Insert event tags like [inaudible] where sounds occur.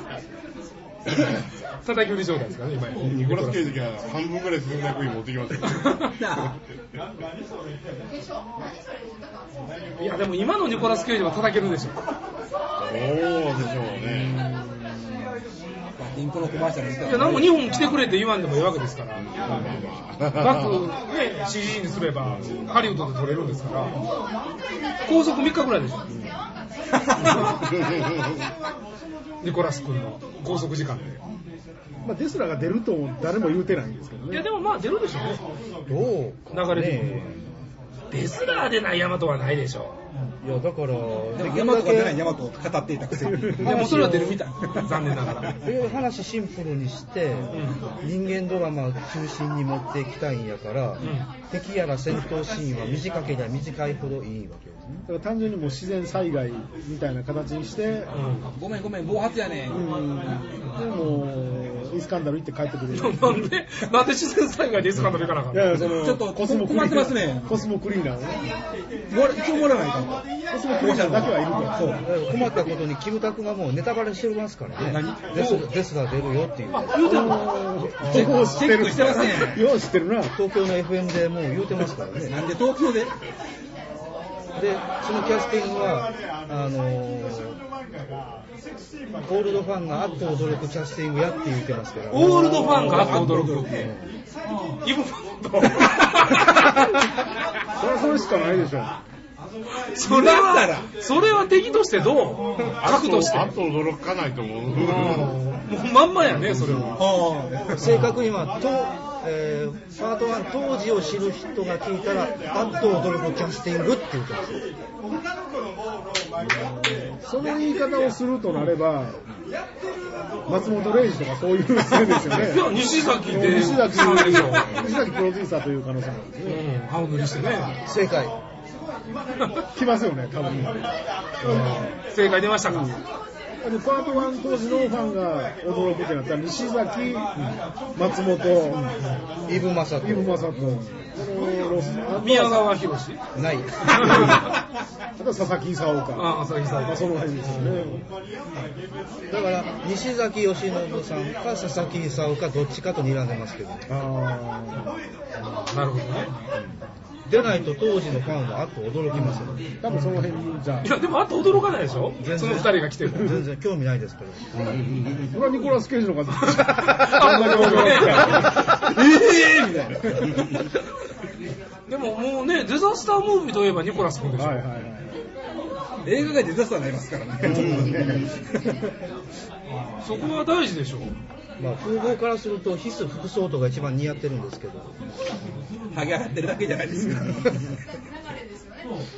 叩き売り状態ですかね今ニコラス [laughs] ケイジが半分ぐらいスズメダクイ持って [laughs] きますよ。なあいやでも今のニコラス・ケイジは叩けるでしょそうでしょうね。パチンコのコマーシャルですかいらや何ねも日本来てくれって言わんでもいいわけですからまあまあまあ。額ね CG にすればハリウッドで撮れるんですから高速3日ぐらいでしょニコラス君の拘束時間で。まあ、デスラが出るとも誰も言うてないんですけどいね。や、でもまあ出るでしょうね。どうか、ね、流れてくるデスラーでないヤマトはないでしょいや、だから、ででもきヤるマだトが出なけいヤマトを語っていたくせに。う。でもそれは出 [laughs] るみたい。残念ながら。え話シンプルにして、人間ドラマ中心に持っていきたいんやから、敵やら戦闘シーンは短ければ短いほどいいわけですね。だから単純にもう自然災害みたいな形にして、ごめんごめん、暴発やねうん、でもう、イスカンダル行って帰ってくれる。なんで、なんで自然災害でいつかなりかなあかんいのやいやそのちょっとコスモクリ困ーってますねコスモクリーナーをね。漏れ一応漏れないかも。コスモクリーナーだけはいるから。だから困ったことにキムタクがもうネタバレしてますからね。デスデスが出るよっていう。そう。よう知ってチェックしてまする。ねよう知ってるな。東京の FM でもう言うてますからね。なんで東京でで、そのキャスティングは、あのー、オールドファンがあっと驚くキャスティングやって言ってますから、オールドファンがあって驚く。イブファンそれはそれしかないでしょ。と。それは、それは敵としてどう悪として。あと驚かないと思う。もうまんまやね、それは。正確には、とえーパート1当時を知る人が聞いたら、あっと驚くキャスティングって言ってますよ。その言い方をするとなれば、松本零士とかそういうせいですよいや、ね。西崎で、西崎、そうでしょ。西崎プロデューサーという可能性もあるんですね。うん、青塗りしてね。正解。来ますよね、多分。正解出ましたか。でパート1当時のファンが驚くってなったら、西崎、松本、イブマサトイ。ブマサト、このロスあと宮川博士。ない。あとは佐々木功か。ああ、佐々木まあさその辺ですよね。だから、西崎由伸さんか佐々木勲かどっちかと睨んでますけど、あん。なるほどね。出ないと当時のファンはあっと驚きますよ。ー多分その辺に、じゃいや、でもあと驚かないでしょ全然その二人が来てる。全然興味ないですけど。あ、それはニコラス・ケイジの方があ [laughs] あんなに驚くから。ええみたいな。でももうね、デザスタームービーといえばニコラス君でしょ、はいはいはい。映画がデザスターになりますからね。そこは大事でしょまあ、風貌からすると、ヒス服装とが一番似合ってるんですけど、ハゲ上がってるだけじゃないですか。